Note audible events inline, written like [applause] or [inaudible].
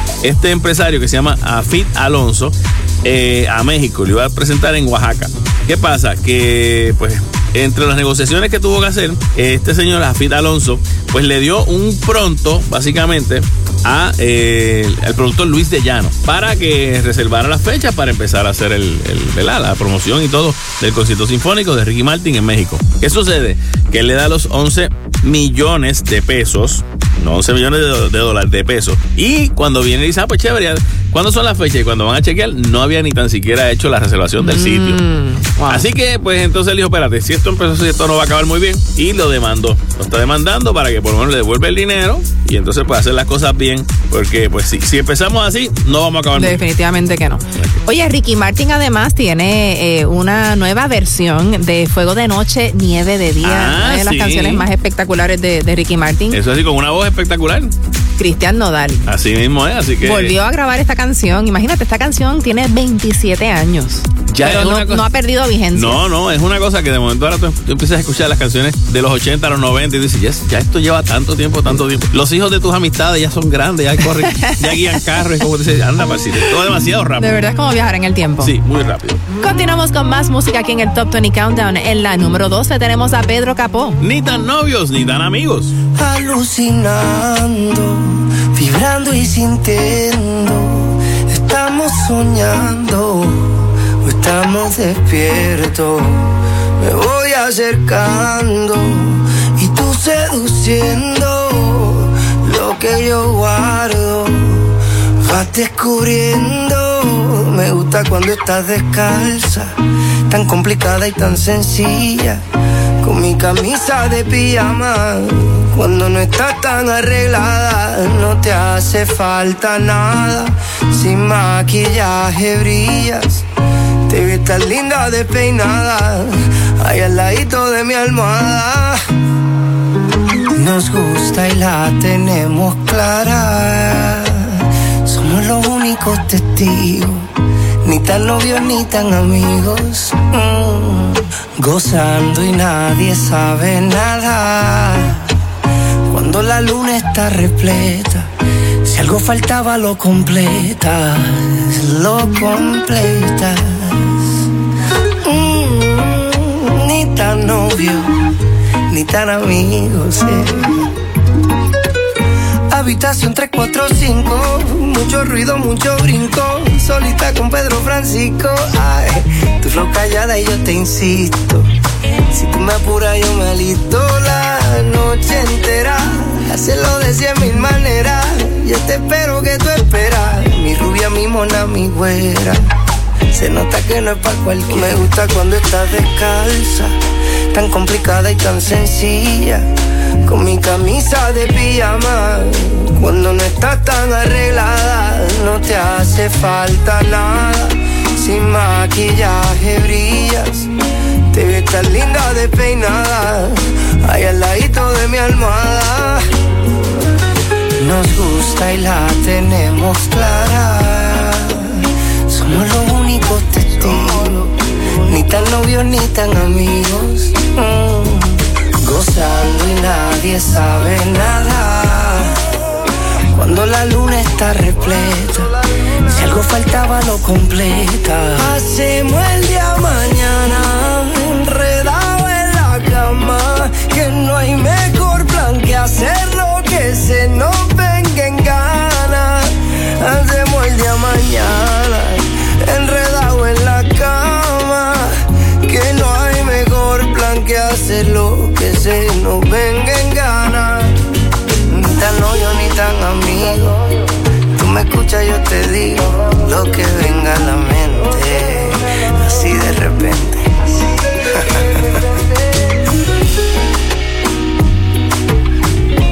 Este empresario que se llama Afid Alonso eh, a México, lo iba a presentar en Oaxaca. ¿Qué pasa? Que pues entre las negociaciones que tuvo que hacer, este señor Afid Alonso, pues le dio un pronto, básicamente, a, eh, al productor Luis de Llano para que reservara las fechas para empezar a hacer el, el- ¿verdad? la promoción y todo del concierto sinfónico de Ricky Martin en México. ¿Qué sucede? Que él le da los 11 millones de pesos, no 11 millones de, de dólares, de pesos. Y cuando viene y dice, ah, pues chévere, ¿cuándo son las fechas? Y cuando van a chequear, no había ni tan siquiera hecho la reservación del sitio. Así que, pues entonces él dijo, espérate, si esto empezó, si esto no va a acabar muy bien. Y lo demandó. Lo está demandando para que por lo menos le devuelva el dinero y entonces pues hacer las cosas bien. Porque pues si, si empezamos así, no vamos a acabar muy bien. Definitivamente que no. Oye, Ricky Martin además tiene eh, una nueva versión de Fuego de Noche, Nieve de Día. Ah, una de las sí. canciones más espectaculares de, de Ricky Martin. Eso así, con una voz espectacular. Cristian Nodal. Así mismo es, así que... Volvió a grabar esta canción. Imagínate, esta canción tiene 27 años. Ya pero es no, una cosa- no ha perdido vigencia. No, no, es una cosa que de momento ahora tú, tú empiezas a escuchar las canciones de los 80 a los 90 y dices, ya, ya esto lleva tanto tiempo, tanto tiempo. Los hijos de tus amistades ya son grandes, ya corren, [laughs] ya guían carros, y como dices, anda, parcito, todo demasiado rápido. De verdad es como viajar en el tiempo. Sí, muy rápido. Continuamos con más música aquí en el Top 20 Countdown. En la número 12 tenemos a Pedro Capó. Ni tan novios, ni tan amigos. Alucinando, vibrando y sintiendo. Estamos soñando estamos despiertos. Me voy acercando y tú seduciendo lo que yo guardo. Vas descubriendo, me gusta cuando estás descalza, tan complicada y tan sencilla, con mi camisa de pijama. Cuando no estás tan arreglada, no te hace falta nada. Sin maquillaje brillas, te ves tan linda despeinada, ahí al ladito de mi almohada. Nos gusta y la tenemos clara. Somos los únicos testigos, ni tan novios ni tan amigos. Mm, Gozando y nadie sabe nada. Cuando la luna está repleta, si algo faltaba lo completas, lo completas. Tan novio, ni tan amigos. eh. Habitación 345, mucho ruido, mucho brinco. Solita con Pedro Francisco. Ay, tu flow callada y yo te insisto. Si tú me apuras, yo me alisto la noche entera. Hacerlo de cien mil maneras. Yo te espero que tú esperas. Mi rubia, mi mona, mi güera. Se nota que no es para cualquiera. Me gusta cuando estás descalza, tan complicada y tan sencilla. Con mi camisa de pijama, cuando no estás tan arreglada, no te hace falta nada. Sin maquillaje brillas, te ves tan linda despeinada, ahí al ladito de mi almohada. Nos gusta y la tenemos clara. Somos testigos, ni tan novios ni tan amigos. Mm, Gozando y nadie sabe nada. Cuando la luna está repleta, si algo faltaba lo completa. Hacemos el día mañana, enredado en la cama. Que no hay mejor plan que hacerlo que se nos venga en gana. Hacemos el día mañana, enredado que hacerlo que se nos venga en gana. Ni tan novio ni tan amigo. Tú me escuchas, yo te digo lo que venga a la mente. Así de repente. [laughs]